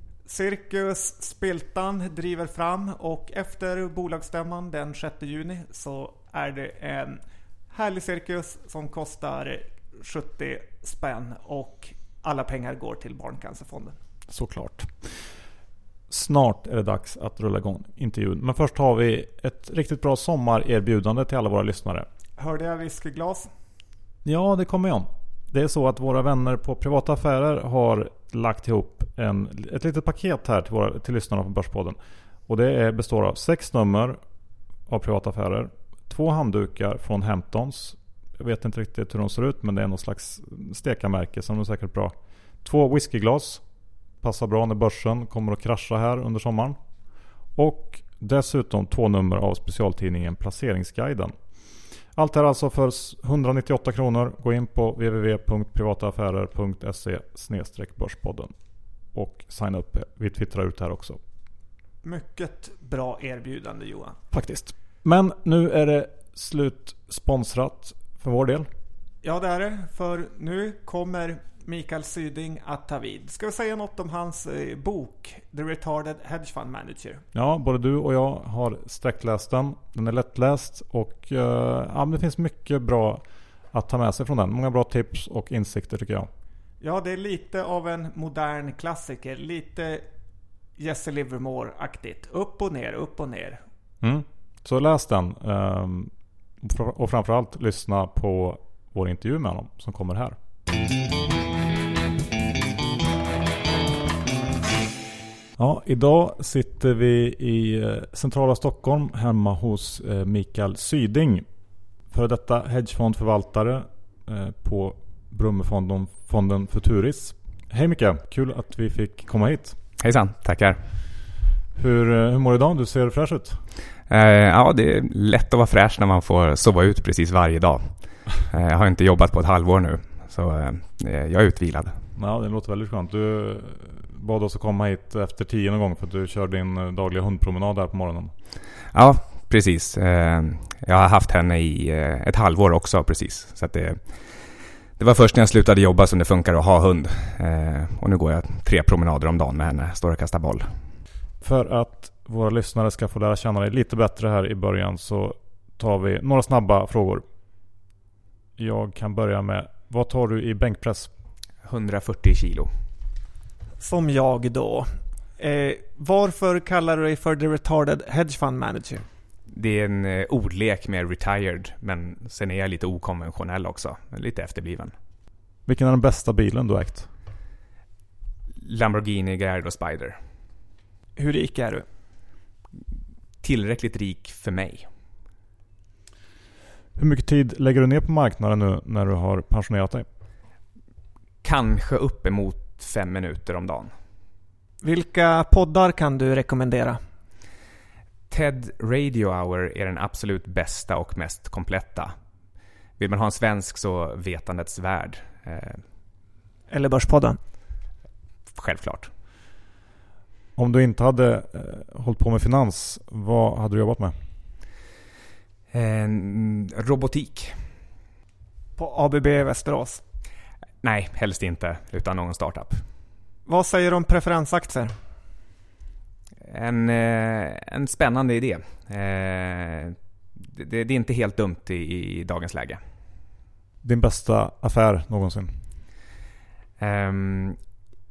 Cirkus Spiltan driver fram och efter bolagsstämman den 6 juni så är det en härlig cirkus som kostar 70 spänn och alla pengar går till Barncancerfonden. Såklart. Snart är det dags att rulla igång intervjun. Men först har vi ett riktigt bra sommarerbjudande till alla våra lyssnare. Hörde jag whiskyglas? Ja, det kommer jag. Det är så att våra vänner på Privata Affärer har lagt ihop en, ett litet paket här till, våra, till lyssnarna på Börspodden. Och det är, består av sex nummer av Privata Affärer. Två handdukar från Hamptons. Jag vet inte riktigt hur de ser ut men det är någon slags stekarmärke som är säkert bra. Två whiskyglas. Passar bra när börsen kommer att krascha här under sommaren. Och dessutom två nummer av specialtidningen Placeringsguiden. Allt är alltså för 198 kronor. Gå in på www.privataaffärer.se börspodden och signa upp. Vi twittrar ut det här också. Mycket bra erbjudande Johan. Faktiskt. Men nu är det slut sponsrat för vår del. Ja det är det. För nu kommer Mikael Syding att ta vid. Ska vi säga något om hans eh, bok The Retarded Hedge Fund Manager? Ja, både du och jag har sträckläst den. Den är lättläst och uh, ja, det finns mycket bra att ta med sig från den. Många bra tips och insikter tycker jag. Ja, det är lite av en modern klassiker. Lite Jesse Livermore-aktigt. Upp och ner, upp och ner. Mm. Så läs den. Um, och framförallt lyssna på vår intervju med honom som kommer här. Ja, idag sitter vi i eh, centrala Stockholm hemma hos eh, Mikael Syding. Före detta hedgefondförvaltare eh, på Brummefonden fonden Futuris. Hej Micke! Kul att vi fick komma hit. Hejsan, tackar. Hur, hur mår du idag? Du ser fräsch ut. Ja, det är lätt att vara fräsch när man får sova ut precis varje dag. jag har inte jobbat på ett halvår nu, så jag är utvilad. Ja, det låter väldigt skönt. Du bad oss att komma hit efter tio någon gång för att du kör din eh, dagliga hundpromenad här på morgonen. Ja, precis. Eh, jag har haft henne i eh, ett halvår också precis. Så det, Det var först när jag slutade jobba som det funkar att ha hund. Eh, och nu går jag tre promenader om dagen med henne, står och kastar boll. För att våra lyssnare ska få lära känna dig lite bättre här i början så tar vi några snabba frågor. Jag kan börja med, vad tar du i bänkpress? 140 kilo. Som jag då. Eh, varför kallar du dig för The Retarded Hedge Fund Manager? Det är en eh, ordlek med retired, men sen är jag lite okonventionell också. Lite efterbliven. Vilken är den bästa bilen du ägt? Lamborghini Gallardo Spider. Hur rik är du? Tillräckligt rik för mig. Hur mycket tid lägger du ner på marknaden nu när du har pensionerat dig? Kanske uppemot fem minuter om dagen. Vilka poddar kan du rekommendera? TED Radio Hour är den absolut bästa och mest kompletta. Vill man ha en svensk så Vetandets Värld. Eh, Eller Börspodden? självklart. Om du inte hade eh, hållit på med finans, vad hade du jobbat med? Eh, robotik? På ABB Västerås? Nej, helst inte. Utan någon startup. Vad säger du om preferensaktier? En, eh, en spännande idé. Eh, det, det är inte helt dumt i, i dagens läge. Din bästa affär någonsin? Ehm,